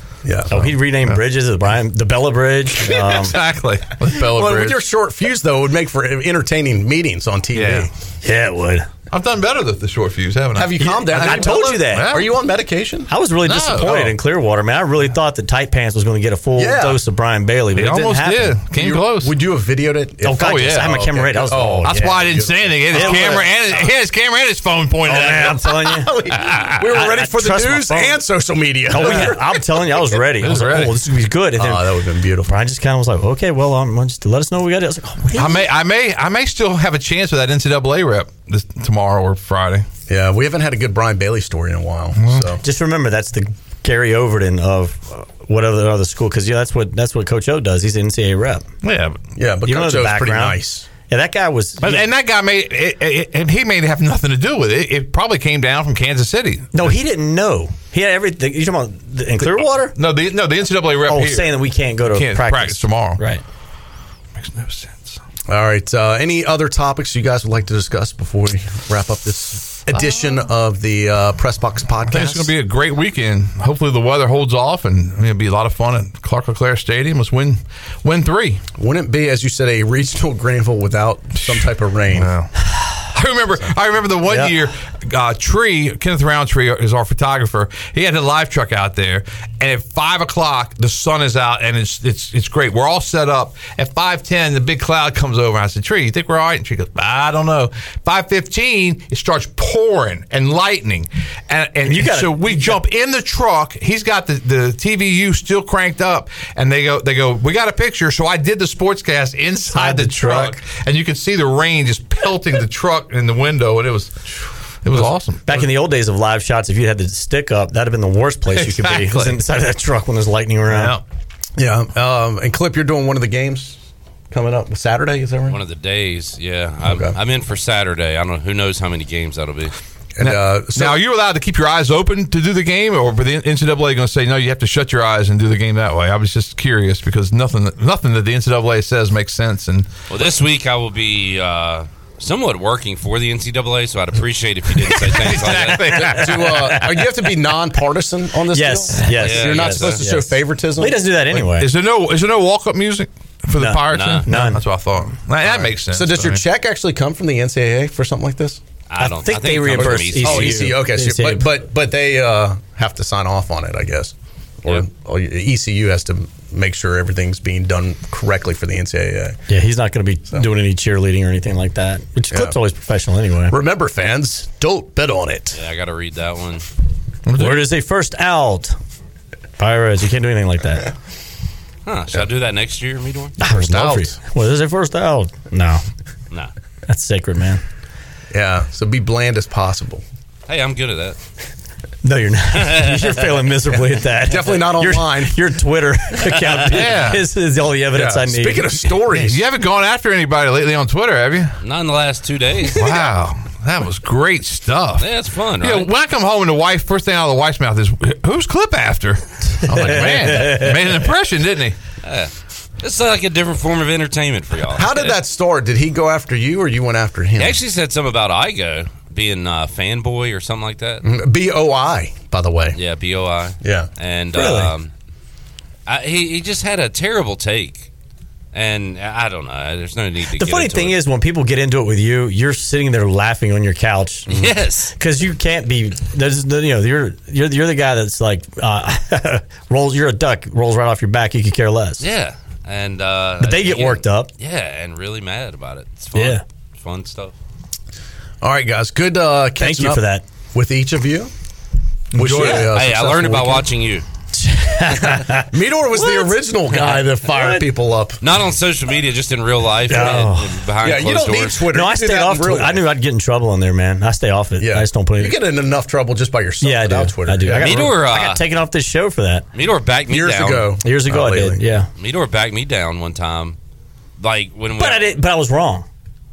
Yeah. Oh, he renamed bridges as Brian the Bella Bridge. Um, exactly. With Bella well, with Bridge. your short fuse though, it would make for entertaining meetings on TV. Yeah. yeah, it would. I've done better than the short fuse, haven't I? Have you calmed down? I Have told been- you that. Are you on medication? I was really No. disappointed in Clearwater, man. I really thought that Tight Pants was going to get a full Yeah. dose of Brian Bailey, but It it, almost didn't happen. did. Came close. Would you have videoed it? Oh, God, Oh, yes. yeah. I'm a Oh, camera red. I was. Oh, Oh, That's yeah. why I didn't say anything. He had his It camera was. and his, he had his camera and his phone pointed Oh, at man, him. I'm telling you. we were I- ready I for the trust my news phone. and social media. Oh, yeah. I'm telling you, I was ready. I was was like, ready. oh, well, this is gonna be good. And then Oh, that would have been beautiful. Brian just kind of was like, okay, well, um, just let us know what we got. to do." I was like, oh, wait. I may, I may, I may still have a chance with that NCAA rep this, tomorrow or Friday. Yeah, we haven't had a good Brian Bailey story in a while. So Just remember that's the Gary Overton of uh, whatever other school because yeah, that's what that's what Coach O does. He's an NCAA rep. Yeah, yeah, but You Coach know O's the background. pretty nice. Yeah, that guy was. But, he- and that guy may, it, it, and he may have nothing to do with it. It probably came down from Kansas City. no, he didn't know. He had everything. You talking about the, in Clearwater? No, the no the NCAA rep Oh, here saying that we can't go to can't practice. practice. tomorrow. Right. makes no sense. All right. Uh, any other topics you guys would like to discuss before we wrap up this edition of the uh, Press Box I think it's podcast? going to be a great weekend. Hopefully, the weather holds off, and it'll be a lot of fun at Clark O'Clair Stadium. Let's win, win three. Wouldn't it be, as you said, a regional Granville without some type of rain? I remember, I remember the one Yeah. year, uh, Tree Kenneth Roundtree is our photographer. He had a live truck out there, and at five o'clock, the sun is out, and it's it's it's great. We're all set up. At five ten, the big cloud comes over. And I said, Tree, you think we're all right? And Tree goes, I don't know. Five fifteen, it starts pouring and lightning, and and You gotta- so we jump in the truck. He's got the, the TVU still cranked up, and they go they go. We got a picture. So I did the sportscast inside the, the truck. truck. and you could see the rain just pelting the truck in the window, and it was it was awesome. Back in the old days of live shots, if you had the stick up, that'd have been the worst place you could be. It was Exactly. inside of that truck when there's lightning around. Yeah. Yeah. Um, and Clip, you're doing one of the games coming up Saturday, is that right? One of the days, yeah. I'm, Okay. I'm in for Saturday. I don't know who knows how many games that'll be. And, uh, so, now, are you allowed to keep your eyes open to do the game, or were the NCAA going to say no? You have to shut your eyes and do the game that way. I was just curious because nothing nothing that the NCAA says makes sense, and Well, this week I will be uh, somewhat working for the NCAA, so I'd appreciate if you didn't say things like that. do, uh, you have to be nonpartisan on this Yes, deal? yes, You're not yes, supposed to yes. show favoritism? Well, he doesn't do that anyway. is there no is there no walk up music for the Pirates? Nah. then? None. That's what I thought. That makes sense. so does I your mean- check actually come from the NCAA for something like this? I don't. I think, it comes from E reimburse ECU. Oh, ECU. ECU. Okay, so, ECU. but but but they uh, have to sign off on it, I guess. Or, oh, Yeah. or ECU has to make sure everything's being done correctly for the NCAA. yeah, he's not going to be doing any cheerleading or anything like that. Which Clip's always professional anyway. Remember, fans, don't bet on it. Yeah, I got to read that one. Word is a first out. Pirates, you can't do anything like that. Huh? Should I do that next year, Midor? First out. What is a first out? No, Nah. that's sacred, man. Yeah, so be bland as possible. Hey, I'm good at that. No, you're not. you're failing miserably at that. Definitely not Your- online. Your, Twitter account Yeah. is, is the only evidence I need. Uh, Speaking of stories, You haven't gone after anybody lately on Twitter, have you? Not in the last two days. yeah, Wow, that was great stuff. it's fun, Yeah, right? when I come home and the wife, first thing out of the wife's mouth is, "Who's Clip after?" I'm like, man, made an impression, didn't he? It's like a different form of entertainment for y'all. how did that start? Did he go after you, or you went after him? He actually said something about Igo being uh, fanboy or something like that. B O I, by the way. Yeah, boi. Yeah. and Really? um, I, he he just had a terrible take, and I I don't know. There's no need to. The get funny into thing it. is, when people get into it with you, you're sitting there laughing on your couch. yes, Because you can't be, there's, no- you know, you're you're you're the guy that's like uh, rolls. You're a duck, rolls right off your back. You could care less. yeah, and uh, But they get worked up. Yeah, and really mad about it. It's fun. Yeah. fun stuff. All right, guys. Good. Uh, catching you up for that. with each of you. Wish you a, uh, hey, I successful learned about weekend. watching you. Meador was the original guy that fired people up. Not on social media, just in real life. and- and behind Yeah, closed you don't doors. need Twitter. No, You I do stayed that off. in real Twitter. I life. knew I'd get in trouble on there, man. I stay off it. I just don't put it. You get in enough trouble just by yourself yeah, I do. without Twitter. I do. I got, Meteor, I got uh, taken off this show for that Meador backed me years down. ago. years ago. Not I did. lately. Yeah, Meador backed me down one time. Like when we, but I did. But I was wrong.